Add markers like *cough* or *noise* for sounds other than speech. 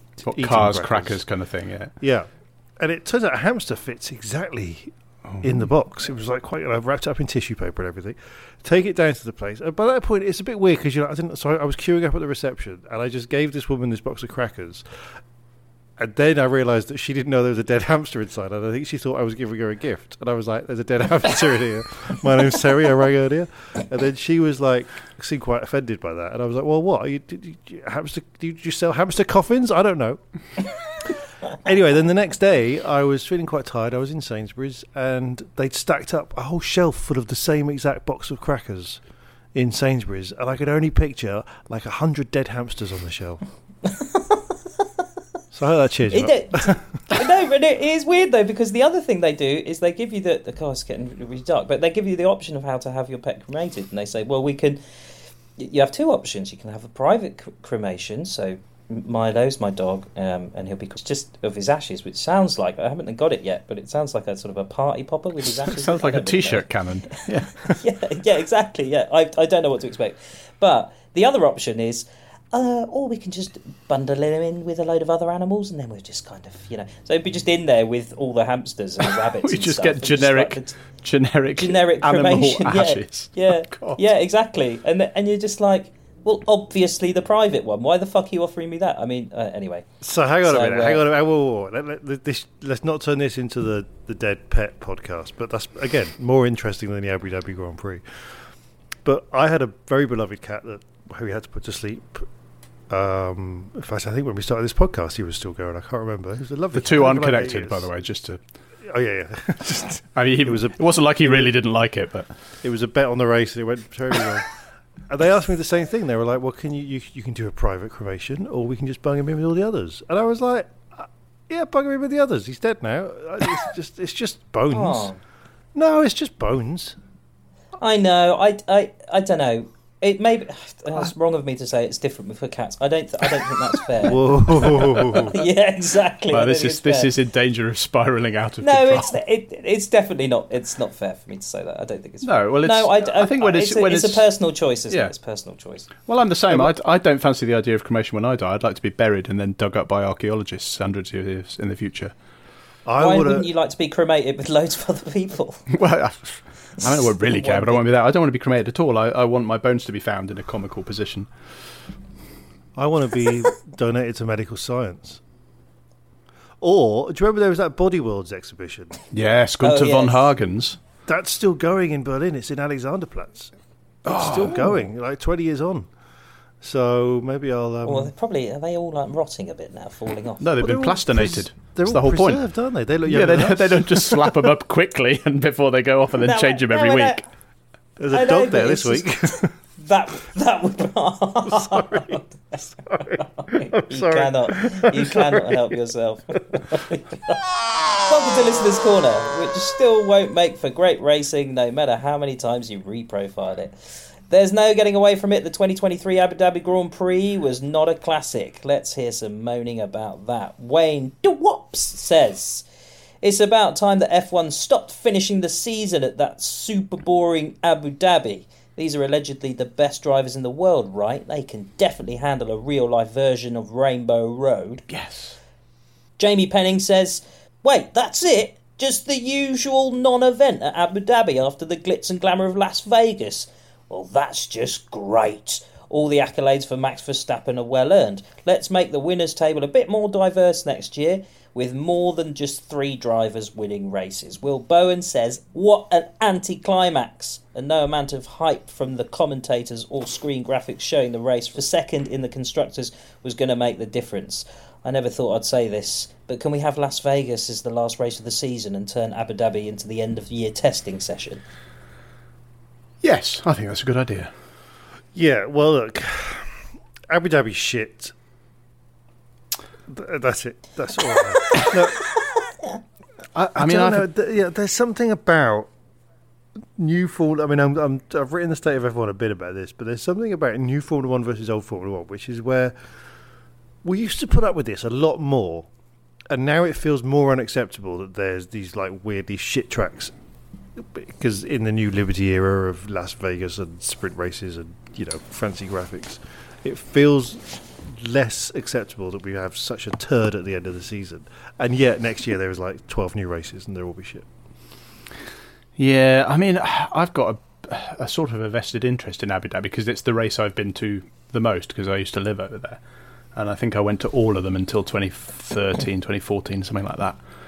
Eating cars, breakfast. crackers, kind of thing. Yeah. yeah. And it turns out a hamster fits exactly in the box. It was like quite like, wrapped up in tissue paper and everything. Take it down to the place. And by that point, it's a bit weird because you know I didn't. So I, I was queuing up at the reception, and I just gave this woman this box of crackers. And then I realised that she didn't know there was a dead *laughs* hamster inside, and I think she thought I was giving her a gift. And I was like, "There's a dead *laughs* hamster in here." My name's Terry. I rang earlier, and then she was like, seemed quite offended by that. And I was like, "Well, what? Are you, did you- do you, hamster? Do you, do you sell hamster coffins? I don't know." anyway, then the next day, I was feeling quite tired. I was in Sainsbury's, and they'd stacked up a whole shelf full of the same exact box of crackers in Sainsbury's, and I could only picture like a hundred dead hamsters on the shelf. So I hope that cheers you It, up. don't- *laughs* no, but it is weird though because the other thing they do is they give you the the car's getting really dark, but they give you the option of how to have your pet cremated, and they say, well, we can. You have two options. You can have a private cr- cremation, so Milo's my dog, um, and he'll be it's just of his ashes, which sounds like I haven't got it yet, but it sounds like a sort of a party popper with his ashes. *laughs* Sounds I like a don't really know *laughs* t-shirt cannon. yeah, yeah, exactly. Yeah, I, I don't know what to expect. But the other option is, uh, or we can just bundle him in with a load of other animals, and then we're just kind of, you know, so he'd be just in there with all the hamsters *laughs* and the rabbits. We and just stuff, get and generic, like the t- generic, generic animal cremation. ashes. *laughs* Oh, Yeah, yeah, God. yeah, exactly. And th- and you're just like, well, obviously the private one. Why the fuck are you offering me that? I mean, uh, anyway. So hang on So, a minute. uh, hang on a minute. Whoa, whoa, whoa. Let, let- let this, let's not turn this into the, the dead pet podcast. But that's again more interesting than the Abu Dhabi Grand Prix. But I had a very beloved cat that who we had to put to sleep. Um, in fact, I think when we started this podcast, he was still going. I can't remember. He was a lovely. The two cat. I think about eight unconnected, by years. the way. Just *laughs* to, Oh yeah, yeah. I mean, he, was was a- it wasn't like he really didn't like it, but it was a bet on the race, and it went terribly wrong. *laughs* And they asked me the same thing. They were like, "Well, can you, you you can do a private cremation, or we can just bung him in with all the others?" And I was like, "Uh, "Yeah, bung him in with the others. He's dead now. Uh, It's *laughs* just it's just bones. Oh. No, it's just bones. I know. I, I, I don't know. It may be, *sighs* Ah. it's wrong of me to say it's different for cats. I don't. Th- I don't think that's *laughs* fair. *laughs* Whoa, yeah, exactly. I well, don't this think is it's this fair. is in danger of spiraling out of no. control. It's it, it's definitely not. It's not fair for me to say that. I don't think it's No, Fair. well, it's- no. I, d- I think when it's- a, when it's, a it's- personal choice, isn't Yeah. it? It's personal choice. Well, I'm the same. I, I don't fancy the idea of cremation when I die. I'd like to be buried and then dug up by archaeologists hundreds of years in the future. *laughs* *laughs* I Why would wouldn't have. you like to be cremated with loads of other people? *laughs* Well, I, I don't know what *laughs* really care, but I won't be that. I don't want to be cremated at all. I, I want my bones to be found in a comical position. I want to be *laughs* donated to medical science. Or do you remember there was that Body Worlds exhibition? Yes, Gunther Oh, von yes. Hagen's. That's still going in Berlin. It's in Alexanderplatz. It's Oh. still going, like twenty years on. So maybe I'll. Um, well, they're probably are they all like rotting a bit now, falling off? No, they've Well, been they're all plastinated. pres- They're That's all the whole point. preserved, aren't they? They look Yeah, they, *laughs* younger than don't- us. they don't just slap them up quickly *laughs* and before they go off and then No, change them no, every no. week. There's I a know, dog but there it's this week. *laughs* That that would. *laughs* sorry, sorry. You cannot. You cannot help yourself. Welcome to Listener's Corner, which still won't make for great racing, no matter how many times you reprofile it. There's no getting away from it. The 2023 Abu Dhabi Grand Prix was not a classic. Let's hear some moaning about that. Wayne DeWops says. It's about time that F1 stopped finishing the season at that super boring Abu Dhabi. These are allegedly the best drivers in the world, right? They can definitely handle a real life version of Rainbow Road. Yes. Jamie Penning says, Wait, that's it? Just the usual non event at Abu Dhabi after the glitz and glamour of Las Vegas. Well, that's just great. All the accolades for Max Verstappen are well earned. Let's make the winners' table a bit more diverse next year with more than just three drivers winning races. Will Bowen says, What an anticlimax! And no amount of hype from the commentators or screen graphics showing the race for second in the constructors was going to make the difference. I never thought I'd say this, but can we have Las Vegas as the last race of the season and turn Abu Dhabi into the end of year testing session? Yes, I think that's a good idea. yeah, well, look, Abu Dhabi shit. Th- That's it. That's all. I know. No, I, I mean, don't I've, know. Th- yeah, there's something about new Formula. I mean, I'm, I'm, I've written the state of F1 a bit about this, but there's something about new Formula One versus old Formula One, which is where we used to put up with this a lot more, and now it feels more unacceptable that there's these like weirdly shit tracks. Because in the new Liberty era of Las Vegas and sprint races and you know fancy graphics, it feels less acceptable that we have such a turd at the end of the season. And yet next year there is like twelve new races and they'll all be shit. Yeah, I mean, I've got a, a sort of a vested interest in Abu Dhabi because it's the race I've been to the most because I used to live over there. And I think I went to all of them until 2013, 2014, something like that.